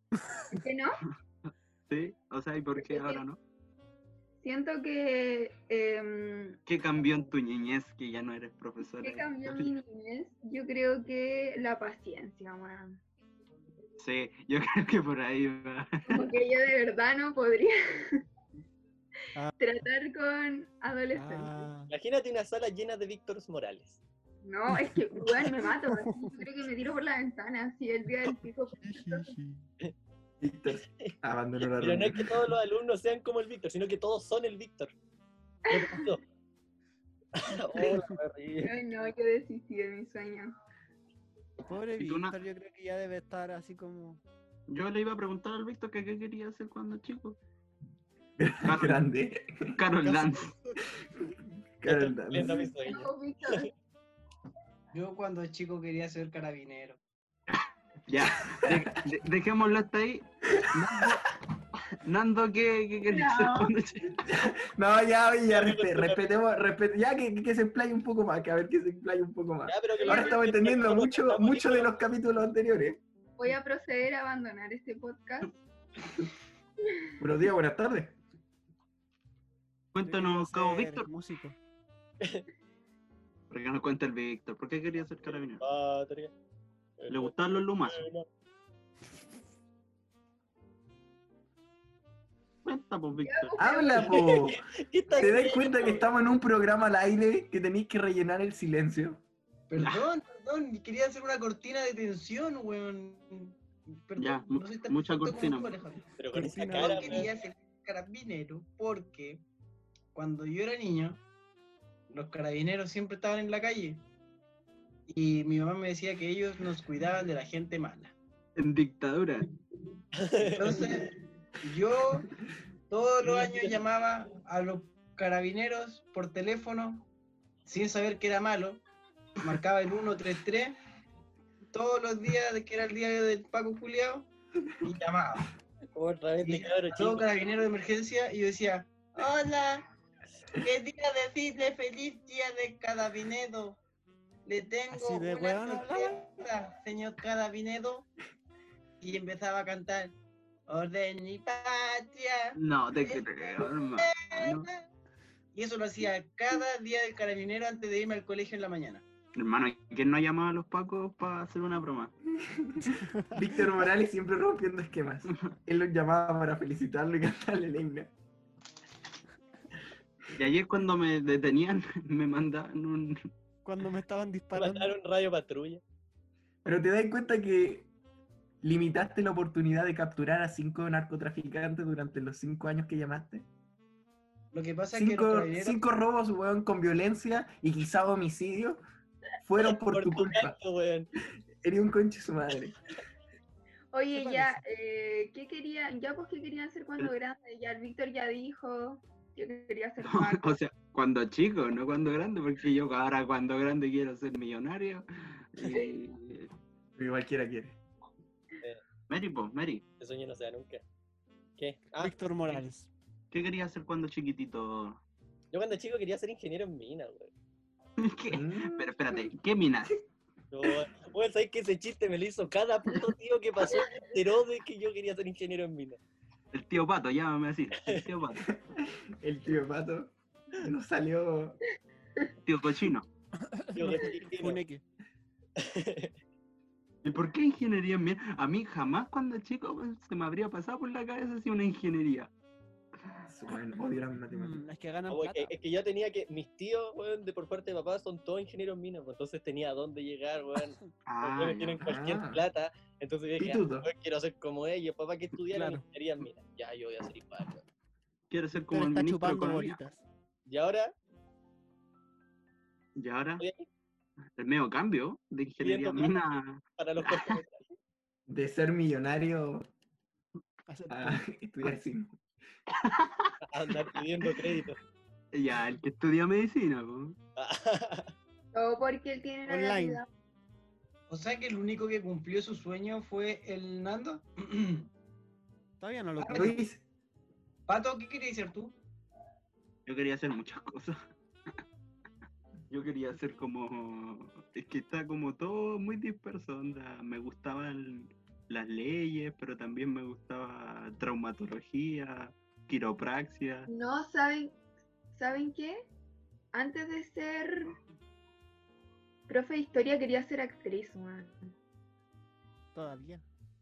¿Por qué no? Sí, o sea, ¿y por qué ahora no? Siento que em, ¿Qué cambió en tu niñez que ya no eres profesora? ¿Qué de cambió mi historia? niñez? Yo creo que la paciencia, weón. Sí, yo creo que por ahí va. Como que yo de verdad no podría Ah. tratar con adolescentes. Ah, Imagínate una sala llena de Víctor Morales. No, es que, weón, me mato. así, Yo creo que me tiro por la ventana, así, el día del pico. Víctor abandonó la Pero no es reunión. que todos los alumnos sean como el Víctor, sino que todos son el Víctor. Repetido. Hola, Barry. Ay, no, yo desistí de mi sueño. pobre Y tú na- Víctor, yo creo que ya debe estar así como... Yo le iba a preguntar al Víctor que qué quería hacer cuando chico. Más grande. Carol Dance. Carol Lento mi Dance. sueño. No, Víctor, Yo cuando chico quería ser carabinero. Ya, de- de- dejémoslo hasta ahí. Nando, Nando ¿qué, qué querías hacer No. cuando chico? No, ya, oye, ya, respe- respetemos, respet- ya que, que se explaye un poco más, que a ver que se explaye un poco más. Ya, pero que la Ahora gente estamos sepa entendiendo cómo mucho, tratamos mucho de los capítulos anteriores. voy a proceder a abandonar este podcast. Buenos días, buenas tardes. Cuéntanos, Yo quiero Cabo ser Víctor. Músico. Porque nos cuenta el Víctor. ¿Por qué quería ser carabinero? Ah, tenía- Le gustaban los lumazos. Cuenta, pues, Víctor. Habla, po. ¿Qué estás ¿Te das haciendo? cuenta que estamos en un programa al aire que tenéis que rellenar el silencio? Perdón, perdón. Quería hacer una cortina de tensión, weón. Perdón, Ya, mu- soy tan mucha perfecto cortina. como pues. tú, Alejandro. Pero con esa Cristina, cara, Yo weón. quería ser carabinero porque cuando yo era niño, los carabineros siempre estaban en la calle. Y mi mamá me decía que ellos nos cuidaban de la gente mala. En dictadura. Entonces, yo todos los años llamaba a los carabineros por teléfono sin saber que era malo. Marcaba el 133 todos los días de que era el día del Paco Juliao y llamaba. Otra vez de Y cabro todo chico. carabinero de emergencia y yo decía, hola, quería decirle feliz día de carabinero. Le tengo Así de una hueón hablaba. sorpresa, señor carabinero. Y empezaba a cantar, orden y patria. No te creo, hermano. Y eso lo hacía cada día del carabinero antes de irme al colegio en la mañana. Hermano, ¿quién no ha llamado a los pacos para hacer una broma? Víctor Morales siempre rompiendo esquemas. Él los llamaba para felicitarlo y cantarle el himno. Y ayer cuando me detenían, me mandaban un... Cuando me estaban disparando. Mataron Radio Patrulla. Pero te das cuenta que limitaste la oportunidad de capturar a cinco narcotraficantes durante los cinco años que llamaste. Lo que pasa es que los Cinco, carabineros, cinco robos, weón, con violencia y quizá homicidio fueron por tu culpa. gato, weón. Eres un conche su madre. Oye, ¿Te ya, eh, ¿qué querían? Ya, pues, ¿qué querían hacer cuando grande? Ya el Víctor ya dijo, yo quería ser o Paco. sea, cuando chico, no cuando grande, porque yo ahora cuando grande quiero ser millonario. Y... Pero cualquiera quiere. Mary, pues, Mary, Ese sueño no se da nunca. ¿Qué? Ah, Víctor Morales. ¿qué querías hacer cuando chiquitito? yo cuando chico quería ser ingeniero en mina, weón. ¿Qué? Mm. Pero espérate, ¿qué minas? No, Bueno, ¿sabes que ese chiste me lo hizo cada puto tío que pasó? Se enteró de que yo quería ser ingeniero en mina. El tío Pato, llámame así. El tío Pato. Mm, El tío Pato nos salió. Tío Cochino. Yo reptiliano. Funeque. ¿Y por qué ingeniería en mina? A mí jamás cuando chico se me habría pasado por la cabeza así una ingeniería. Bueno, odio las matemáticas. Mm, Es que ganan Ah, bueno, eh, plata. que- es que yo tenía que. Mis tíos, weón, de por parte de papá, son todos ingenieros en mina, pues, entonces tenía a dónde llegar, weón. Los Ah, weones ya. tienen cualquier Ah. plata. Entonces yo dije, ah, Pituto. weón, quiero ser como ellos, papá, que estudiaron Claro. ingeniería en mina. Ya, yo voy a ser igual, weón. quiero ser como Víctor el está ministro de chupando Economía. bolitas. Y ahora, Y ahora, estoy aquí el medio cambio de ingeniería en Pidiendo mina. para los cortometrajes. De ser millonario Hacer- Ah. a estudiar cine. a andar pidiendo crédito. Ya, el que estudia medicina. po. O porque él tiene la Online. realidad. o sea que el único que cumplió su sueño fue el Nando. Todavía no lo Ah. creo. Luis, Pato, ¿qué querías ser tú? Yo quería hacer muchas cosas. Yo quería hacer como... Es que está como todo muy disperso. onda. Me gustaban las leyes, pero también me gustaba traumatología, quiropraxia. No, ¿saben, ¿saben qué? Antes de ser profe de historia quería ser actriz, weón. Todavía.